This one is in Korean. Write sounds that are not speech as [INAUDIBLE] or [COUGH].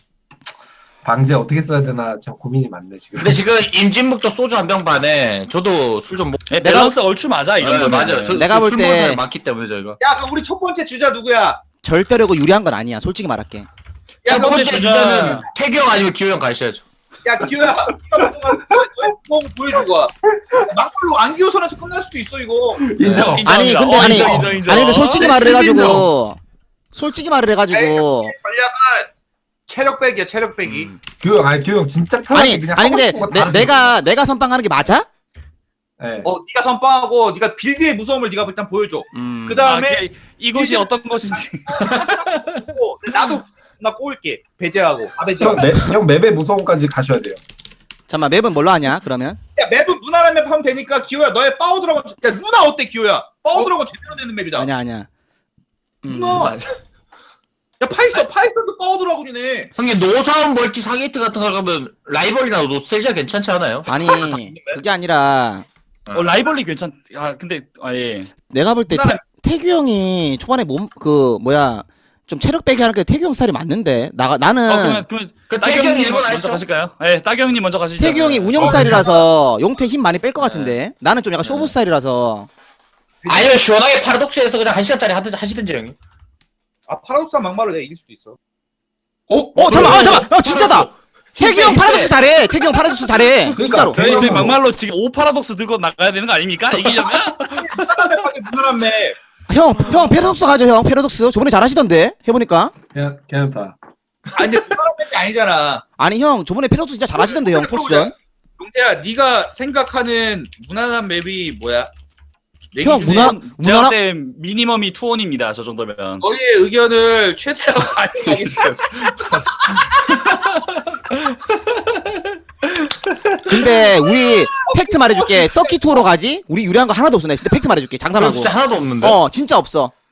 방제 어떻게 써야 되나 참 고민이 많네 지금. 근데 지금 임진묵도 소주 한 병 반에 저도 술 좀 먹. 네, 밸런스 얼추 맞아 이 네, 정도면. 맞아요. 저, 내가 저볼술 때- 사람이 많기 때문에 저희가. 야 그럼 우리 첫 번째 주자 누구야? 절대로 유리한 건 아니야 솔직히 말할게 야첫 번째 주자. 주자는 태규 형 아니면 기호 형 가셔야죠. 야 기호야. 뭐 보여줘 봐. 막걸로 안 기호 선에서 끝날 수도 있어 이거. 인정. 인정, 아니. 근데 어, 아니 인정, 인정, 인정. 아니 근데 솔직히 네, 말을. 해가지고 솔직히 말을 해가지고 전략은 체력 빼기야 체력 빼기. 음. 규영 아니 규영 진짜 편하게 아니 그냥 아니 근데 내, 다 내가 내가 선빵하는 게 맞아? 네. 어 네가 선빵하고 네가 빌드의 무서움을 네가 일단 보여줘. 음. 그 다음에 아, 그- 이곳이 어떤 것인지. [LAUGHS] 어, 나도 나 꼬을게 배제하고 아 형, 배제하고. 맵, 형 맵의 무서움까지 가셔야 돼요. 잠깐만 맵은 뭘로 하냐 그러면? 야 맵은 무난한 맵 하면 되니까 기호야 너의 파워 드라곤 야 누나 어때 기호야? 파워 드라곤 제대로 되는 맵이다. 아니야 아니야. 음. 누나. 야 파이썬 파이썬도 파워 드라곤이네. 형님 노사운 멀티 사게이트 같은 거 가면 라이벌이나 노스텔지아 괜찮지 않아요? 아니 그게 아니라 어, 라이벌리 괜찮. 아 근데 아 예. 내가 볼때 누나는 태규 형이 초반에 몸 그 뭐야 좀 체력 빼기 하는 게 태규 형 스타일이 맞는데 나 나는 어 그러면 그러면 그 따경 태경이 형님 일본 먼저 아시죠? 가실까요? 예, 따경 형님 먼저 가시죠. 태규 형이 운영 어, 스타일이라서 [LAUGHS] 용태 힘 많이 뺄 것 같은데 나는 좀 약간 쇼부 스타일이라서 아니면 시원하게 파라독스에서 그냥 한 시간짜리 하든지 하시든지 형님. 아 파라독스한 막말로 내가 이길 수도 있어. 어? 어 잠깐 아 잠깐 어 진짜다 태규 형 파라독스 잘해 태규 형 파라독스 잘해 진짜로 저희 지금 막말로 지금 오 파라독스 들고 나가야 되는 거 아닙니까? 이기려면? 맵. [LAUGHS] 형형 패러독스 가죠 형 패러독스 저번에 잘하시던데 해 보니까 그냥 괜찮다. 아 근데 맵이 아니잖아. 아니 형 저번에 패러독스 진짜 잘하시던데 형 토스전 용태야 네가 생각하는 무난한 맵이 뭐야? 내기 형, 무난- 제가 때 미니멈이 투원입니다. 저 정도면. 너의 의견을 최대한 [LAUGHS] 반영하겠다. [LAUGHS] 근데 우리 팩트 말해줄게 서킷 투어로 가지 우리 유리한 거 하나도 없어 내가 진짜 팩트 말해줄게 장담하고 진짜 하나도 없는데. 어 진짜 없어